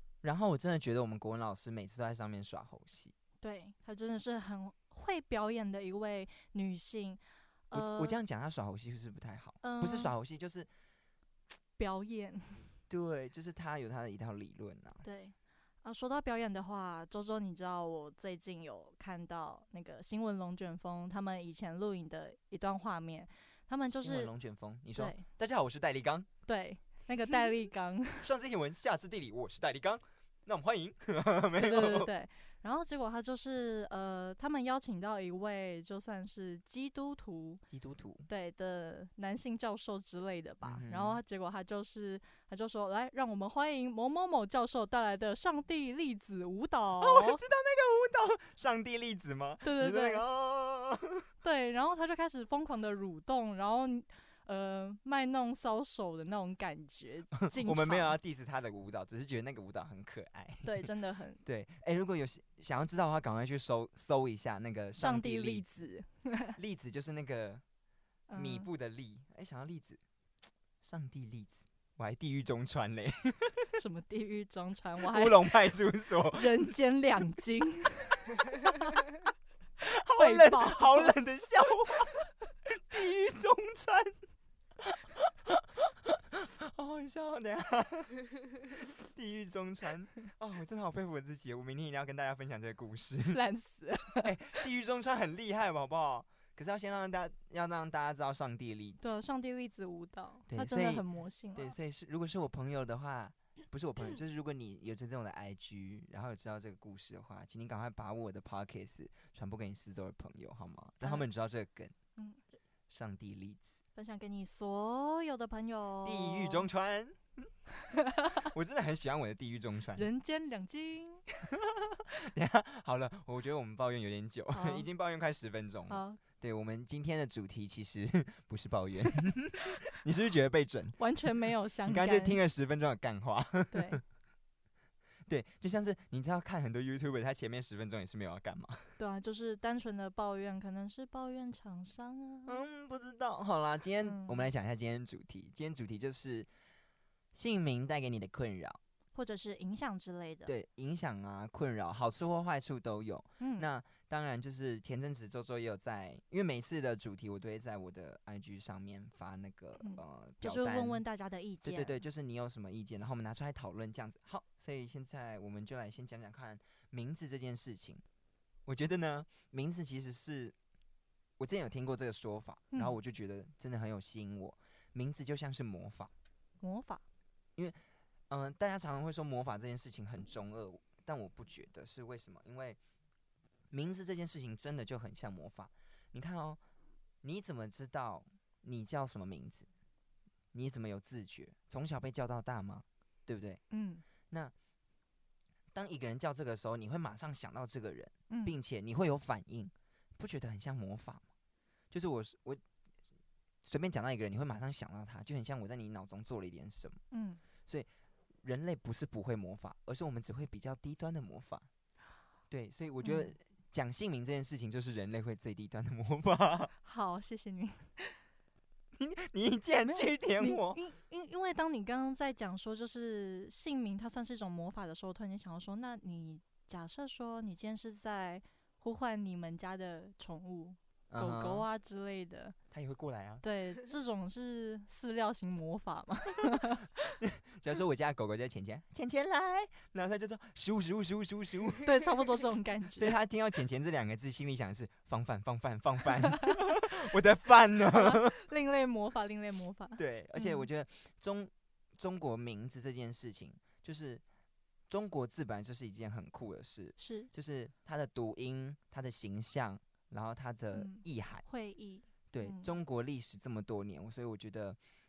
然后我真的觉得我们国文老师每次都在上面耍猴戏。对，她真的是很会表演的一位女性。我呃，我这样讲他耍猴戏是不是不太好？不是嗯耍猴戏，就是表演，对，就是他有他的一套理论啊。对。啊，说到表演的话，周周，你知道我最近有看到那个新闻龙卷风他们以前录影的一段画面，他们就新闻是龙卷风，你说对大家好，我是戴立刚，对那个戴立刚，上知天文，下知地理，我是戴立刚。那我们欢迎，没对有对对对。然后结果他就是呃，他们邀请到一位就算是 基督徒基督徒，对的男性教授之类的吧。嗯哼然后他结果他就是他就说来，让我们欢迎某某某教授带来的上帝粒子舞蹈。哦，我知道那个舞蹈，上帝粒子吗？ 对对就是那对个哦对，然后他就开始疯狂的蠕动，然后呃卖弄搔首的那种感觉进 我们没有啊场要 diss 他的舞蹈，只是觉得那个舞蹈很可爱。 对，真的很对，哎、如果有想想要知道的话，赶快去搜搜一下那个 上帝帝粒粒子。粒子，就是那个米嗯布的粒。哎、想到粒子，上帝粒子，我还地狱中穿嘞。 什么地狱装船，我还乌龙派出所， 人间两金。好 被冷，爆好冷的笑话， 地狱中川， 好好笑，等一下， 地狱中川，哦，我真的好佩服我自己，我明天一定要跟大家分享这个故事。 烂死了。地狱中川很厉害，好不好？可是要先让大家，要让大家知道上帝力。对，啊上帝粒子舞蹈，对它所真的以很魔性、啊。对，所以是如果是我朋友的话，不是我嗯朋友，就是如果你有追踪我的 IG，然后有知道这个故事的话，请你赶快把我的 Podcast 传播给你四周的朋友，好吗？让他嗯们知道这个梗。嗯上帝力分享给你所有的朋友。地狱中 川。我真的很喜欢我的地狱中川。人间两金。 等一下好了，我觉得我们抱怨有点久，好已经抱怨快十分钟了。好，对我们今天的主题其实 不是抱怨，你是不是觉得被整？完全没有相 你干。刚才就听了十分钟的干话，对， 对，就像是你知道看很多 YouTube，他前面十分钟也是没有要干嘛。对啊，就是单纯的抱怨，可能是抱怨厂商啊。嗯，不知道。好啦，今天、我们嗯来讲一下今天的主题。今天主题就是姓名带给你的困扰。或者是影响之类的。，对影响啊、困扰、好处或坏处都有。嗯，那当然就是前阵子周周也有在，因为每次的主题我都会在我的 IG 上面发那个、嗯呃，就是表单问问大家的意见。对对对，就是你有什么意见，然后我们拿出来讨论这样子。好，所以现在我们就来先讲讲看名字这件事情。我觉得呢，名字其实是我之前有听过这个说法，然后嗯我就觉得真的很有吸引我。名字就像是魔法，魔法，嗯、大家常常会说魔法这件事情很中二，但我不觉得是为什么，因为名字这件事情真的就很像魔法。你看哦，你怎么知道你叫什么名字？你怎么有自觉？从小被叫到大吗？对不对？嗯当一个人叫这个的时候，你会马上想到这个人，嗯，并且你会有反应，不觉得很像魔法吗？就是我是我随便讲到一个人，你会马上想到他，就很像我在你脑中做了一点什么。嗯，人类不是不会魔法，而是我们只会比较低端的魔法。对，所以我觉得嗯讲姓名这件事情就是人类会最低端的魔法。 好，谢谢你。你竟然没有去点你我，因因因为当你刚刚在讲说就是姓名它算是一种魔法的时候，我突然间想到说，那你假设说你今天是在呼唤你们家的宠物、狗狗啊，啊之类的，他也会过来啊。对，这种是饲料型魔法嘛？假如说我家的狗狗叫浅浅，浅浅来，然后他就说食物食物食物食物食物，对，差不多这种感所以觉。他听到“捡钱”这两个字，心里想的是放饭放饭放 饭，我的饭呢？另类魔法，另类魔法。对，而且我嗯觉得中中国名字这件事情，就是中国字本来就是一件很酷的事，是就是它的读音、它的形象，然后它的嗯意涵。会议，对，嗯中国历史这么多年，所以我觉得